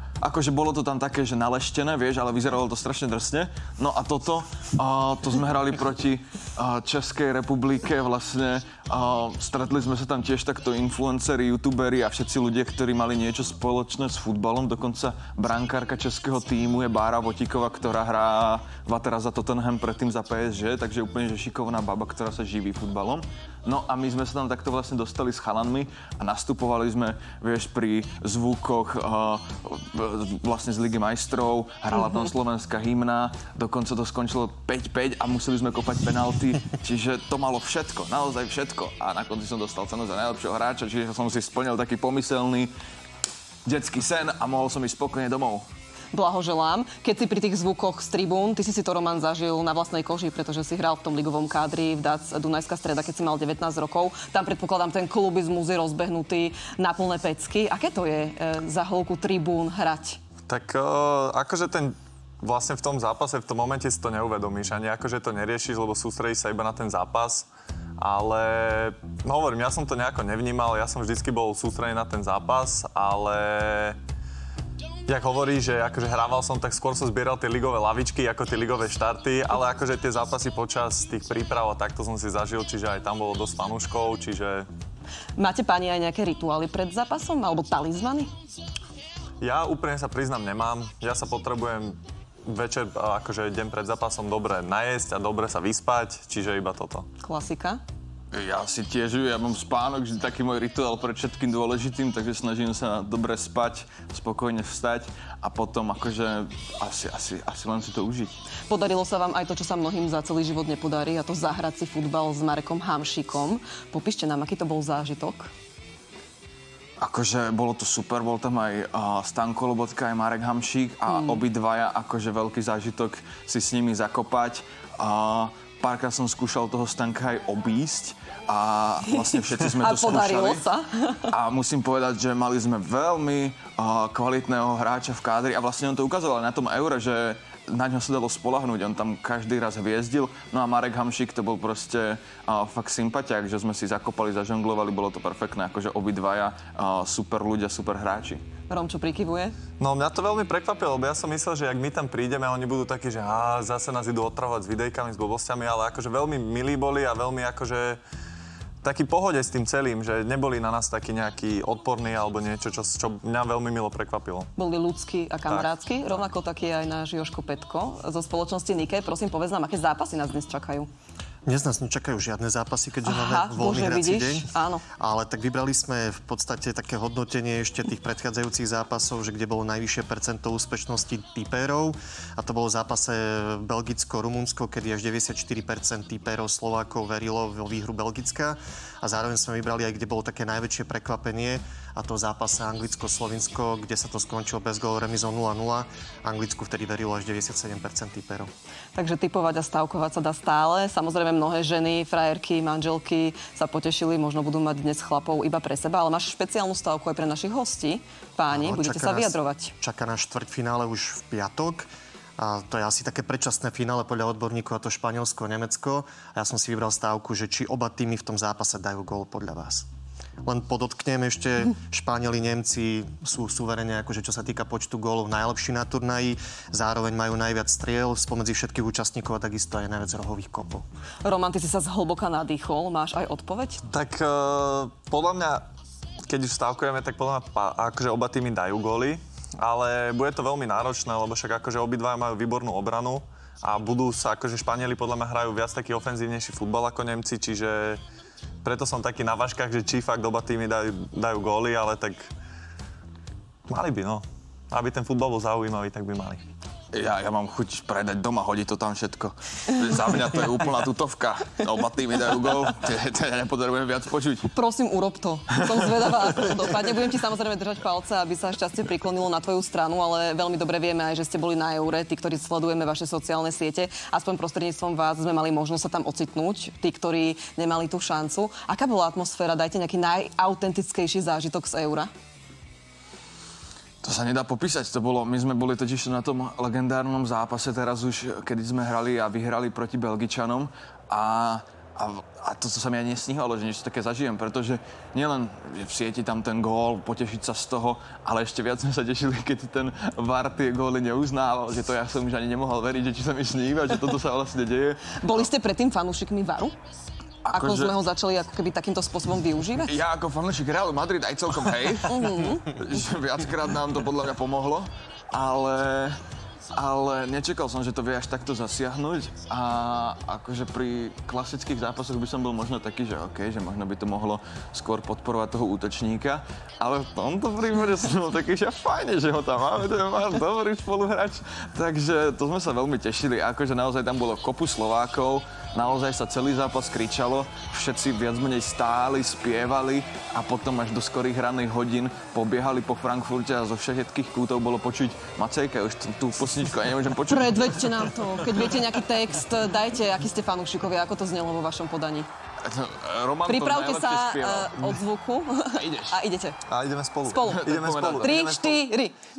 Akože bolo to tam také, že naleštené, vieš, ale vyzeralo to strašne drsne. No a toto, a to sme hrali proti a, Českej republike vlastne. A, stretli sme sa tam tiež takto influenceri, youtuberi a všetci ľudia, ktorí mali niečo spoločné s futbalom. Dokonca brankárka českého týmu je Bára Votíková, ktorá hrá teraz za Tottenham, predtým za PSG, takže úplne že šikovná baba, ktorá sa živí futbalom. No a my sme sa tam takto vlastne dostali s chalanmi a nastupovali sme, vieš, pri zvukoch uh, vlastne z Ligy majstrov, hrala tam Mhm. slovenská hymna, dokonca to skončilo 5-5 a museli sme kopať penalty, čiže to malo všetko, naozaj všetko. A na konci som dostal cenu za najlepšieho hráča, čiže som si splnil taký pomyselný detský sen a mohol som ísť spokojne domov. Blahoželám. Keď si pri tých zvukoch z tribún, ty si si to Roman zažil na vlastnej koži, pretože si hral v tom ligovom kádri v DAC Dunajská streda, keď si mal 19 rokov. Tam predpokladám, ten klubizmus je rozbehnutý na plné pecky. Aké to je e, za hĺku tribún hrať? Tak uh, akože ten vlastne v tom zápase, v tom momente si to neuvedomíš, ani akože to neriešiš, lebo sústredíš sa iba na ten zápas. Ale no hovorím, ja som to nejako nevnímal, ja som vždycky bol sústredený na ten zápas, ale Jak hovorí, že akože hrával som, tak skôr som zbieral tie ligové lavičky ako tie ligové štarty, ale akože tie zápasy počas tých príprav a takto som si zažil, čiže aj tam bolo dosť fanúškov, čiže Máte pani aj nejaké rituály pred zápasom alebo talizmany? Ja úplne sa priznám, nemám. Ja sa potrebujem večer, akože deň pred zápasom dobre najesť a dobre sa vyspať, čiže iba toto. Klasika. Ja si tiež, ja mám spánok, že taký môj rituál pred všetkým dôležitým, takže snažím sa dobre spať, spokojne vstať a potom akože asi, asi, asi len si to užiť. Podarilo sa vám aj to, čo sa mnohým za celý život nepodarí, a to zahrať si futbal s Marekom Hamšikom. Popíšte nám, aký to bol zážitok. Akože bolo to super, bol tam aj uh, Stanko Lobotka, aj Marek Hamšík a mm. obidvaja akože veľký zážitok si s nimi zakopať. Uh, párkrát som skúšal toho Stanka aj obísť a vlastne všetci sme to skúšali. sa. A musím povedať, že mali sme veľmi uh, kvalitného hráča v kádri a vlastne on to ukazoval na tom eure, že na ňo sa dalo spolahnúť, on tam každý raz hviezdil. No a Marek Hamšík to bol proste uh, fakt sympatiak, že sme si zakopali, zažonglovali, bolo to perfektné, akože obidvaja uh, super ľudia, super hráči. Romčo prikyvuje. No mňa to veľmi prekvapilo, lebo ja som myslel, že ak my tam prídeme, oni budú takí, že á, zase nás idú otravovať s videjkami, s blbosťami, ale akože veľmi milí boli a veľmi akože taký pohode s tým celým, že neboli na nás takí nejakí odporní alebo niečo, čo, čo mňa veľmi milo prekvapilo. Boli ľudskí a kamarádsky. Rovnako taký je aj náš Joško Petko zo spoločnosti Nike. Prosím, povedz nám, aké zápasy nás dnes čakajú. Dnes nás nečakajú žiadne zápasy, keďže Aha, máme voľný hrací deň. Áno. Ale tak vybrali sme v podstate také hodnotenie ešte tých predchádzajúcich zápasov, že kde bolo najvyššie percento úspešnosti typérov. A to bolo v zápase Belgicko-Rumunsko, kedy až 94% typérov Slovákov verilo vo výhru Belgicka. A zároveň sme vybrali aj, kde bolo také najväčšie prekvapenie, a to v zápase Anglicko-Slovinsko, kde sa to skončilo bez gólov remizou 0-0. Anglicku vtedy verilo až 97% typérov. Takže typovať a stavkovať sa dá stále. Samozrejme mnohé ženy, frajerky, manželky sa potešili, možno budú mať dnes chlapov iba pre seba, ale máš špeciálnu stavku aj pre našich hostí. Páni, Áno, budete sa nás- vyjadrovať. Čaká nás štvrťfinále už v piatok. A to je asi také predčasné finále podľa odborníkov, a to Španielsko, Nemecko. A ja som si vybral stávku, že či oba týmy v tom zápase dajú gól podľa vás. Len podotknem ešte, Španieli, Nemci sú suverene, akože čo sa týka počtu gólov, najlepší na turnaji. Zároveň majú najviac striel spomedzi všetkých účastníkov a takisto aj najviac rohových kopov. Roman, ty si sa zhlboka nadýchol. Máš aj odpoveď? Tak uh, podľa mňa, keď už stavkujeme, tak podľa mňa akože oba týmy dajú góly, ale bude to veľmi náročné, lebo však akože obidva majú výbornú obranu a budú sa, akože Španieli podľa mňa hrajú viac taký ofenzívnejší futbal ako Nemci, čiže preto som taký na vážkach, že či fakt oba týmy dajú, dajú góly, ale tak mali by, no. Aby ten futbal bol zaujímavý, tak by mali. Ja, ja mám chuť predať doma, hodiť to tam všetko. Za mňa to je úplná tutovka. Oba týmy dajú gol, ja nepotrebujem viac počuť. Prosím, urob to. Som zvedavá, ako to dopadne. Budem ti samozrejme držať palce, aby sa šťastie priklonilo na tvoju stranu, ale veľmi dobre vieme aj, že ste boli na Eure, tí, ktorí sledujeme vaše sociálne siete. Aspoň prostredníctvom vás sme mali možnosť sa tam ocitnúť, tí, ktorí nemali tú šancu. Aká bola atmosféra? Dajte nejaký najautentickejší zážitok z Eura. To sa nedá popísať, to bolo, my sme boli totiž na tom legendárnom zápase teraz už, kedy sme hrali a vyhrali proti Belgičanom a, a, a to, to sa mi aj nesníhalo, že niečo také zažijem, pretože nielen že v sieti tam ten gól, potešiť sa z toho, ale ešte viac sme sa tešili, keď ten VAR tie góly neuznával, že to ja som už ani nemohol veriť, že či sa mi sníva, že toto sa vlastne deje. Boli ste predtým fanúšikmi Varu? Ako Akože- sme ho začali ako keby takýmto spôsobom využívať? Ja ako fanúšik Realu Madrid aj celkom hej. že viackrát nám to podľa mňa pomohlo. Ale ale nečakal som, že to vie až takto zasiahnuť a akože pri klasických zápasoch by som bol možno taký, že OK, že možno by to mohlo skôr podporovať toho útočníka, ale v tomto prípade som bol taký, že fajne, že ho tam máme, to je váš dobrý spoluhráč, takže to sme sa veľmi tešili, akože naozaj tam bolo kopu Slovákov, naozaj sa celý zápas kričalo, všetci viac menej stáli, spievali a potom až do skorých ranných hodín pobiehali po Frankfurte a zo všetkých kútov bolo počuť Macejka, už tú posničku ja nemôžem počuť. Predveďte nám to. Keď viete nejaký text, dajte, aký ste fanúšikovia, ako to znelo vo vašom podaní. Roman Pripravte sa spieval. uh, od zvuku ideš. a idete. A ideme spolu. Spolu. Ideme spolu. 3, ideme spolu.